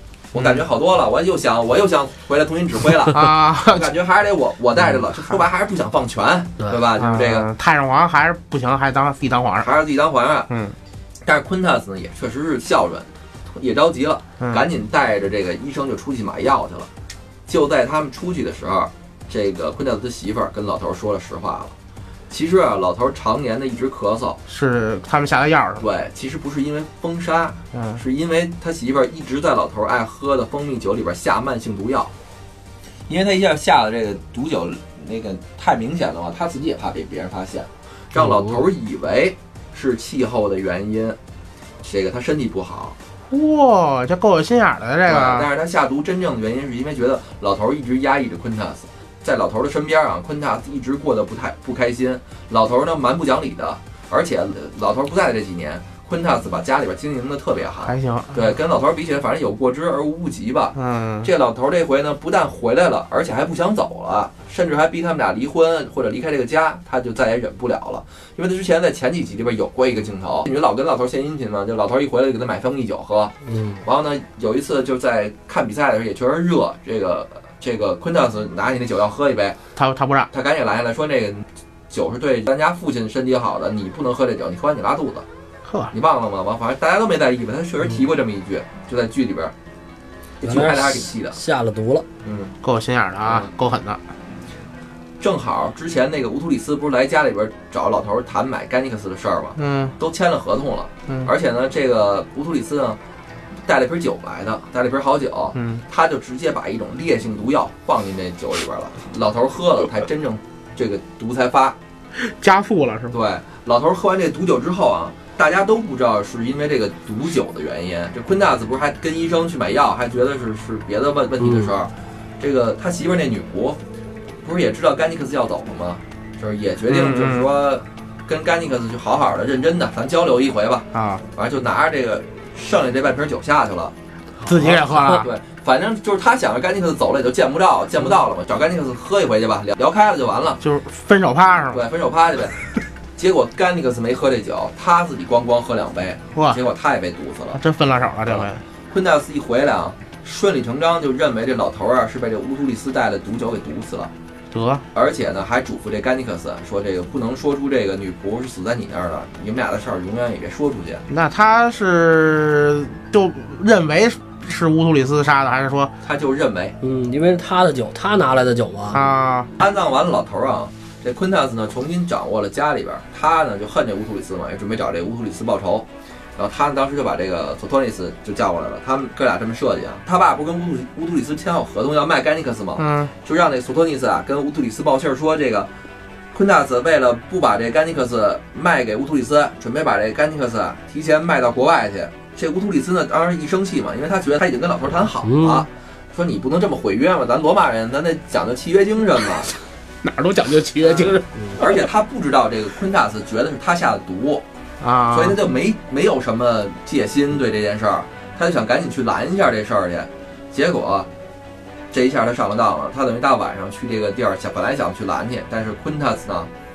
我感觉好多了，我又想我又想回来重新指挥了 啊，我感觉还是得我我带着了，嗯说白还是不想放权，对对吧？就是这个，啊太上皇还是不行，还是当自己当皇上，还是自己当皇上。嗯，但是昆塔斯呢也确实是孝顺，也着急了，嗯赶紧带着这个医生就出去买药去了。就在他们出去的时候，这个昆特斯的媳妇儿跟老头儿说了实话了。其实啊，老头儿常年的一直咳嗽，是他们下的药是吧？对，其实不是因为风沙，嗯，是因为他媳妇儿一直在老头儿爱喝的蜂蜜酒里边下慢性毒药，因为他一下下的这个毒酒那个太明显的话，他自己也怕被别人发现，让老头儿以为是气候的原因，这个他身体不好，哇，这够有心眼儿的这啊个，但是他下毒真正的原因是因为觉得老头儿一直压抑着昆塔斯，在老头儿的身边啊，昆塔斯一直过得不太不开心。老头儿呢蛮不讲理的，而且呃老头儿不在的这几年，昆塔斯把家里边经营的特别好，还行，对，跟老头儿比起来，反正有过之而无不及吧。嗯，这老头儿这回呢，不但回来了，而且还不想走了，甚至还逼他们俩离婚或者离开这个家，他就再也忍不了了。因为他之前在前几集里边有过一个镜头，你们老跟老头儿献殷勤嘛，就老头儿一回来就给他买蜂蜜酒喝，嗯，然后呢，有一次就在看比赛的时候也确实热，这个这个昆特斯拿你那酒要喝一杯，他他不让，他赶紧拦下来说那个酒是对咱家父亲身体好的，你不能喝这酒，你喝完你拉肚子。呵，你忘了吗？完，反正大家都没在意吧。他确实提过这么一句，就在剧里边儿，这原剧拍的还来是挺细的。下了毒了，嗯，够心眼儿的啊嗯，够狠的。正好之前那个乌图里斯不是来家里边找老头儿谈买甘尼克斯的事儿吗？嗯都签了合同了，嗯而且呢，这个乌图里斯呢带了瓶酒来的，带了瓶好酒，嗯，他就直接把一种烈性毒药放进这酒里边了。老头儿喝了才真正这个毒才发。嗯加速了是吗？对，老头儿喝完这毒酒之后啊，大家都不知道是因为这个毒酒啊的原因。这昆大子不是还跟医生去买药，还觉得是是别的问问题的时候，这个他媳妇儿那女仆，不是也知道甘尼克斯要走了吗？就是也决定就是说跟甘尼克斯就好好的、认真的，咱交流一回吧。啊，反正就拿着这个剩下这半瓶酒下去了。自己也喝 了。对，反正就是他想着甘尼克斯走了也就见不着，见不到了嘛，找甘尼克斯喝一回去吧，聊聊开了就完了。就是分手趴是吗？对，分手趴去呗。 结果甘尼克斯没喝这酒，他自己咣咣喝两杯，哇，结果他也被毒死了。真分了手了这啊回。昆戴斯一回来啊，顺理成章就认为这老头儿啊是被这乌苏利斯带的毒酒给毒死了，得，而且呢还嘱咐这甘尼克斯说这个不能说出这个女仆是死在你那儿的，你们俩的事儿永远也别说出去。那他是就认为是乌图里斯杀的，还是说他就认为嗯，因为是他的酒，他拿来的酒嘛，啊安葬完了老头儿啊，这昆特斯呢重新掌握了家里边儿，他呢就恨这乌图里斯嘛，也准备找这乌图里斯报仇。然后他呢当时就把这个索托尼斯就叫过来了，他们哥俩这么设计啊，他爸不是跟乌图乌图里斯签好合同要卖甘尼克斯吗？嗯就让那索托尼斯啊跟乌图里斯报信儿说这个。昆大斯为了不把这甘尼克斯卖给乌图里斯，准备把这甘尼克斯啊提前卖到国外去。这乌图里斯呢，当时一生气嘛，因为他觉得他已经跟老头儿谈好了，说你不能这么毁约嘛，咱罗马人咱得讲究契约精神嘛。哪儿都讲究契约精神而且他不知道这个昆大斯觉得是他下的毒，啊所以他就没没有什么戒心对这件事儿，他就想赶紧去拦一下这事儿去。结果这一下他上了当了，他等于大晚上去这个地儿想本来想去拦去，但是昆塔斯呢，